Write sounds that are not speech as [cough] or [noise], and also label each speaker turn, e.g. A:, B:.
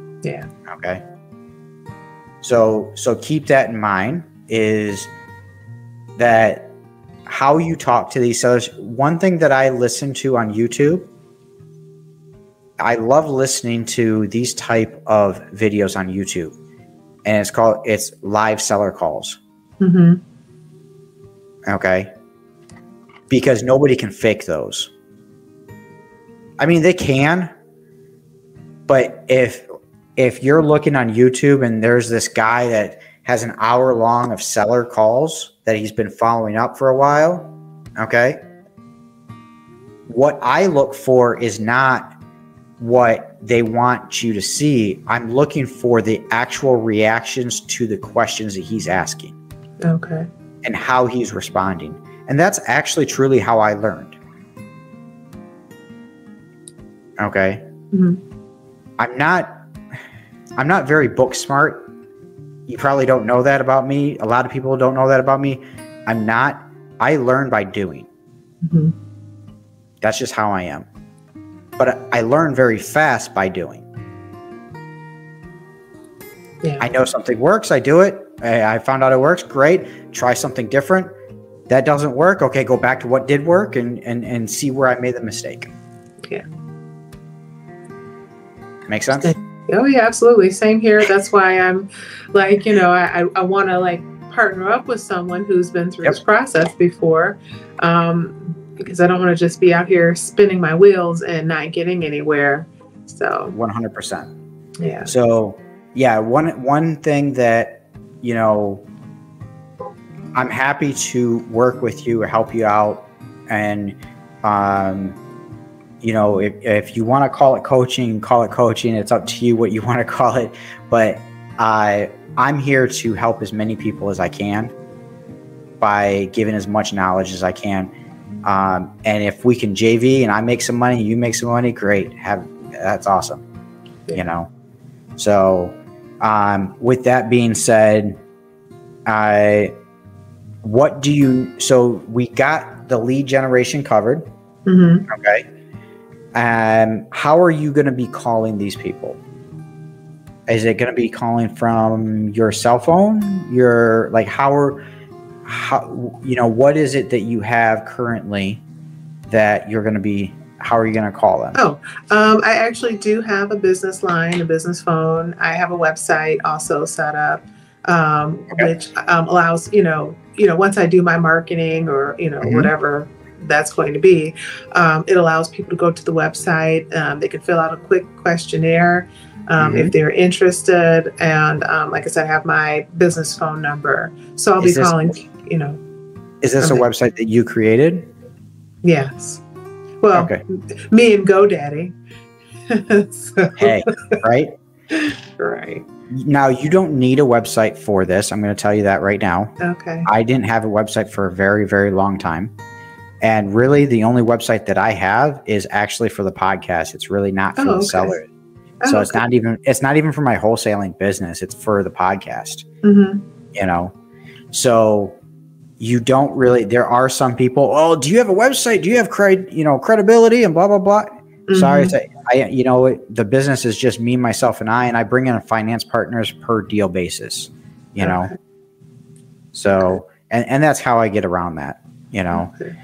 A: Yeah.
B: Okay. So so keep that in mind is that how you talk to these sellers. One thing that I listen to on YouTube, I love listening to these type of videos on YouTube. And it's called it's live seller calls.
A: hmm
B: Okay. Because nobody can fake those. I mean, they can, but if if you're looking on YouTube and there's this guy that has an hour long of seller calls that he's been following up for a while, okay? What I look for is not what they want you to see. I'm looking for the actual reactions to the questions that he's asking
A: Okay.
B: and how he's responding. And that's actually truly how I learned. Okay.
A: Mhm.
B: I'm not I'm not very book smart. You probably don't know that about me. A lot of people don't know that about me. I'm not. I learn by doing.
A: hmm
B: That's just how I am. But I learn very fast by doing.
A: Yeah.
B: I know something works, I do it. I I found out it works, great. Try something different. That doesn't work. Okay, go back to what did work and and, and see where I made the mistake.
A: Yeah.
B: Make sense?
A: Oh yeah, absolutely. Same here. That's why I'm like, you know, I, I, want to like partner up with someone who's been through
B: Yep.
A: this process before. Um, because I don't want to just be out here spinning my wheels and not getting anywhere. So
B: 100%.
A: yeah.
B: So, yeah, one one thing that you know, I'm happy to work with you, or help you out, and um, you know, if if you want to call it coaching, call it coaching. It's up to you what you [laughs] want to call it. But I I'm here to help as many people as I can by giving as much knowledge as I can. Um, and if we can JV and I make some money, you make some money, great. Have that's awesome. You know. So, um, with that being said, I what do you so we got the lead generation covered
A: hmm
B: okay um how are you going to be calling these people is it going to be calling from your cell phone your like how are how you know what is it that you have currently that you're going to be how are you going to call them
A: Oh, um, I actually do have a business line, a business phone. I have a website also set up, um,
B: Okay.
A: which um, allows you know, you know, once I do my marketing or you know
B: Mhm.
A: whatever that's going to be, um, it allows people to go to the website. Um, they can fill out a quick questionnaire um,
B: Mhm.
A: if they're interested, and um, like I said, I have my business phone number. So I'll
B: Is
A: be
B: this-
A: calling. You know,
B: is this a website that you created
A: yes. Well,
B: Okay.
A: me and GoDaddy. [laughs] so,
B: hey right [laughs]
A: right.
B: now you don't need a website for this i'm going to tell you that right now
A: Okay.
B: I didn't have a website for a very, very long time. And really, the only website that I have is actually for the podcast. It's really not for
A: Oh,
B: the
A: okay.
B: seller.
A: Oh,
B: So it's not even it's not even for my wholesaling business. It's for the podcast.
A: hmm
B: You know, so you don't really. There are some people. Oh, do you have a website? Do you have cred? You know, credibility and blah blah blah. Sorry, to say, I you know the business is just me, myself, and I, and I bring in finance partners per deal basis. You know, so and and that's how I get around that. You know,
A: Okay.